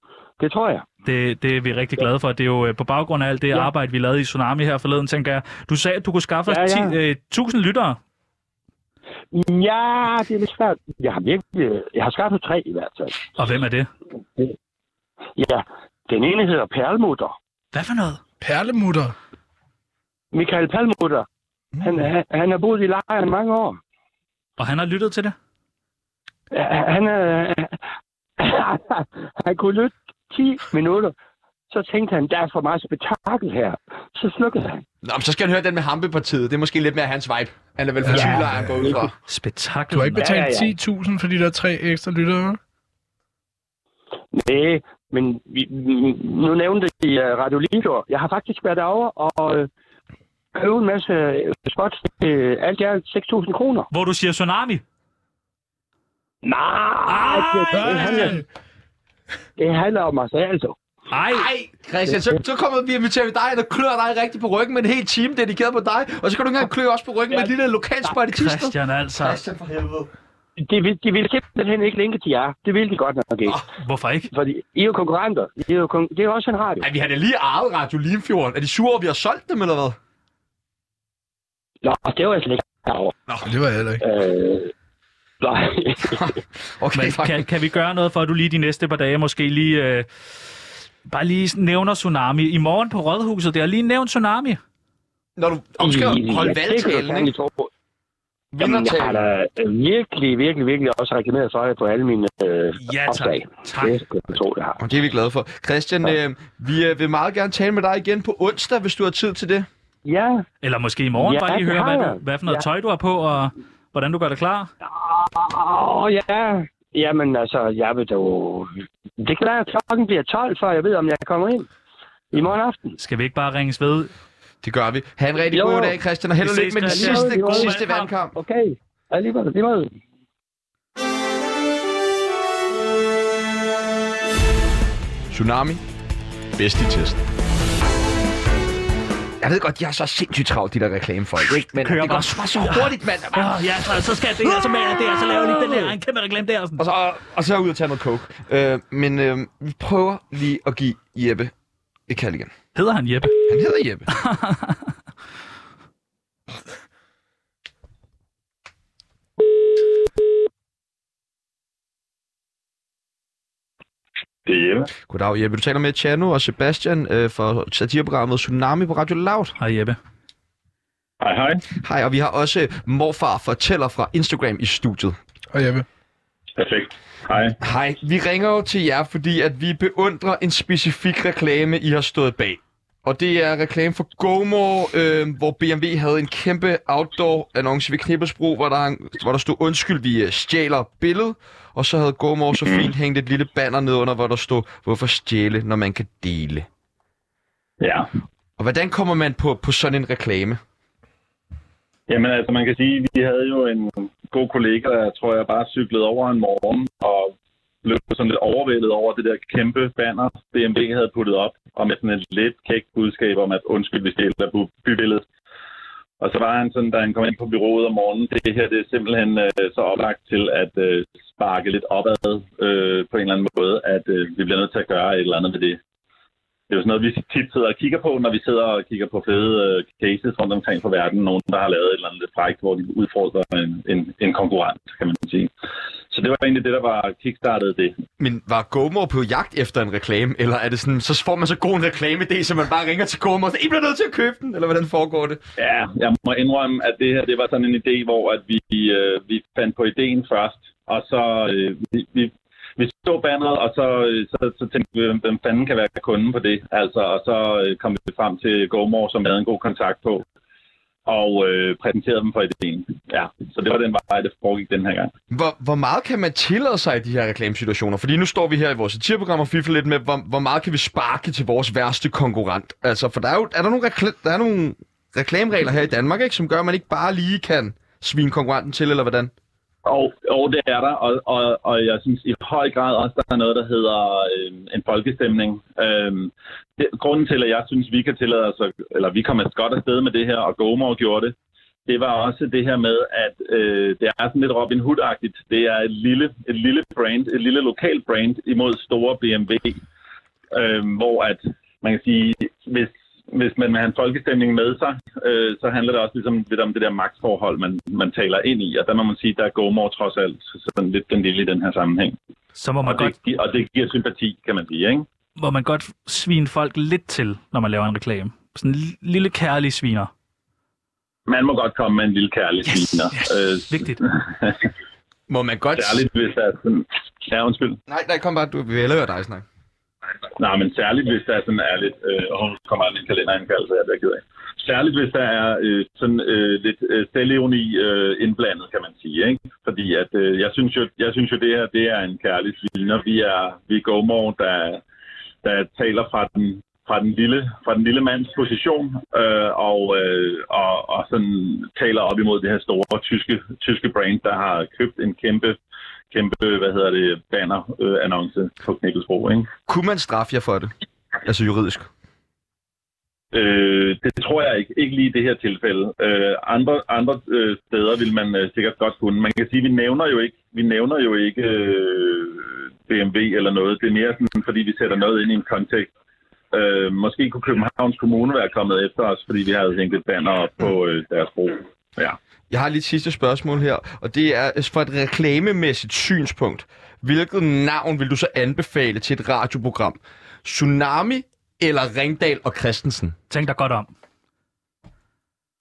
Det tror jeg. Det, det er vi rigtig glade for. Det er jo øh, på baggrund af alt det ja. arbejde, vi lavede i Tsunami her forleden, tænker jeg. Du sagde, at du kunne skaffe os Ja, ja. 10, øh, 1000 lyttere. Ja, det er lidt svært. Jeg har virkelig... Jeg har skaffet tre i hvert fald. Og hvem er det? Ja, den ene hedder Perlmutter. Hvad for noget? Perlemutter. Michael Perlmutter. Han, han, han har boet i lejren mange år. Og han har lyttet til det? Han, han, er- han kunne lytte 10 minutter. Så tænkte han, der er for meget spektakel her. Så slukkede han. Nå, men så skal han høre den med Hampepartiet. Det er måske lidt mere hans vibe. Han er vel for Ja. ja. han går ud fra. Spektakel. Du har ikke mand. Ja, ja, betalt 10.000 for de der tre ekstra lyttere. Nej, men vi, nu nævnte I uh, Radio Lido. Jeg har faktisk været derovre og øh, købt en masse øh, spots til alt i alt 6.000 kroner. Hvor du siger Tsunami? Nej, det, det, handler, det handler om mig selv, altså. Ej, Nej, Christian, så, så kommer vi og inviterer vi dig ind og klør dig rigtig på ryggen med en hel time dedikeret på dig. Og så kan du ikke engang klø os på ryggen med et lille lokalspot i Tisted. Christian altså. Christian for helvede. De, vil- de ville simpelthen ikke linke til jer. Det ville de godt nok ikke. Hvorfor ikke? Fordi I er jo konkurrenter. I er jo kon- det er jo også en radio. Ej, vi har da lige arvet Radio Limfjorden. Er de sure, over, vi har solgt dem, eller hvad? Nå, det var jeg slet ikke herovre. Det var jeg heller ikke. Øh, nej. Okay, Men fuck. kan, kan vi gøre noget for, at du lige de næste par dage måske lige... Øh, bare lige nævner Tsunami. I morgen på Rådhuset, det har lige nævnt Tsunami. Når du om du skal holde Ja, det kan du valgtalen, fandme ikke? tro. Jamen, jeg har Vindertalen. da øh, virkelig, virkelig, virkelig også reklameret for jer på alle mine øh, Ja, tak. opslag. Tak. Det skal jeg tro, det har. Og det er vi glade for. Christian, øh, vi øh, vil meget gerne tale med dig igen på onsdag, hvis du har tid til det. Ja, Eller måske i morgen, Ja, bare lige det høre, har hvad, jeg. du, hvad for noget Ja. tøj du har på, og hvordan du gør dig klar. åh ja. Jamen altså, jeg vil dog... Det kan være, at klokken bliver 12, før jeg ved, om jeg kommer ind. I morgen aften. Skal vi ikke bare ringes ved? Det gør vi. Ha' en rigtig Jo, god jo. dag, Christian, og held og Vi lykke ses, med den Christian. sidste, Jo, jo. sidste vandkamp. Okay. Alligevel, alligevel. Tsunami. Bedst i testen. Jeg ved godt, jeg er så sindssygt travlt, de der reklamefolk, ikke? Men Kører det går bare. også bare så hurtigt, mand. Åh, ja, så, så skal jeg det her, så maler jeg det her, så laver jeg lige den der, en kæmpe reklame der. og Sådan. Og så, og, og så ud og tage noget coke. Øh, men øh, vi prøver lige at give Jeppe et kald igen. Hedder han Jeppe? Han hedder Jeppe. Det er Jeppe. Goddag, Jeppe. Du taler med Tjano og Sebastian øh, fra satireprogrammet Tsunami på Radio Loud. Hej Jeppe. Hej, hej. Hej, og vi har også morfar fortæller fra Instagram i studiet. Hej Jeppe. Perfekt. Hej. Hej, vi ringer jo til jer, fordi at vi beundrer en specifik reklame, I har stået bag. Og det er reklame for GoMore, øh, hvor BMW havde en kæmpe outdoor-annonce ved Knippelsbro, hvor der, hang- hvor der stod, undskyld, vi øh, stjæler billedet. Og så havde GoMore så fint hængt et lille banner ned under, hvor der stod, hvorfor stjæle, når man kan dele. Ja. Og hvordan kommer man på, på sådan en reklame? Jamen altså, man kan sige, vi havde jo en god kollega, der tror jeg bare cyklede over en morgen og blev sådan lidt overvældet over det der kæmpe banner, DMB havde puttet op, og med sådan et lidt kægt budskab om, at undskyld, vi stjæler bu- bybilledet. Og så var han sådan, da han kom ind på byrådet om morgenen, det her det er simpelthen øh, så oplagt til at øh, sparke lidt opad øh, på en eller anden måde, at øh, vi bliver nødt til at gøre et eller andet ved det. det er jo sådan noget, vi tit sidder og kigger på, når vi sidder og kigger på fede øh, cases rundt omkring på verden. Nogen, der har lavet et eller andet lidt frækt, hvor de udfordrer en, en, en konkurrent, kan man sige. Så det var egentlig det, der var kickstartet det. Men var GoMore på jagt efter en reklame, eller er det sådan, så får man så god en reklameidé, så man bare ringer til GoMore og siger, I bliver nødt til at købe den, eller hvordan foregår det? Ja, jeg må indrømme, at det her det var sådan en idé, hvor at vi, øh, vi fandt på ideen først, og så øh, vi, vi, vi så banneret, og så, øh, så, så tænkte vi, hvem- hvem fanden kan være kunden på det? Altså, og så øh, kom vi frem til GoMore, som vi havde en god kontakt på, og øh, præsenterede dem for ideen. Ja, så det var den vej, det foregik den her gang. Hvor, hvor meget kan man tillade sig i de her reklamesituationer? Fordi nu står vi her i vores satireprogram og fifler lidt med, hvor, hvor meget kan vi sparke til vores værste konkurrent? Altså, for der er jo er der nogle, rekla- der er nogle reklameregler her i Danmark, ikke, som gør, at man ikke bare lige kan svine konkurrenten til, eller hvordan? Og, og det er der, og, og, og jeg synes i høj grad også, der er noget, der hedder øh, en folkestemning. Øh, det, grunden til, at jeg synes, vi kan tillade os, at- eller vi kom et godt afsted med det her, og Gomor gjorde det, det var også det her med, at øh, det er sådan lidt Robin Hood-agtigt. Det er et lille, et lille brand, et lille lokal brand imod store BMW, øh, hvor at man kan sige, hvis hvis man vil have en folkestemning med sig, øh, så handler det også ligesom lidt om det der magtforhold, man, man taler ind i. Og der må man sige, der er GoMore trods alt sådan lidt den lille i den her sammenhæng. Så må man, Og godt, det, gi- og det giver sympati, kan man sige, ikke? må man godt svine folk lidt til, når man laver en reklame. Sådan en li- lille kærlig sviner. Man må godt komme med en lille kærlig Yes, sviner. yes. Vigtigt. Må man godt... Særligt, hvis der er sådan... Ja, undskyld. Nej, nej, kom bare, du vi vil hellere høre dig snakke. Nej, men særligt, hvis der er sådan er lidt... Øh, og hun kommer aldrig en kalenderindkald, så jeg bliver ked af. Særligt, hvis der er øh, sådan øh, lidt øh, selvironi øh, indblandet, kan man sige, ikke? Fordi at, øh, jeg, synes jo, jeg synes jo, det her, det er en kærlig sviner. Vi er, vi er GoMore, der, der taler fra den, fra den, lille, fra den lille mands position, øh, og, øh, og, og sådan taler op imod det her store tyske, tyske brand, der har købt en kæmpe, kæmpe, hvad hedder det, banner-annonce på Knikkelsbro, ikke? Kunne man straffe jer for det? Altså juridisk. Øh, det tror jeg ikke. Ikke lige i det her tilfælde. Øh, andre andre øh, steder vil man øh, sikkert godt kunne. Man kan sige, vi nævner jo ikke, vi nævner jo ikke øh, BMW eller noget. Det er mere sådan, fordi vi sætter noget ind i en kontekst. Øh, måske kunne Københavns Kommune være kommet efter os, fordi vi havde hængt et banner op på øh, deres bro. Ja. Jeg har lige et sidste spørgsmål her, og det er øh, fra et reklamemæssigt synspunkt. Hvilket navn vil du så anbefale til et radioprogram? Tsunami eller Ringdal og Christensen? Tænk dig godt om.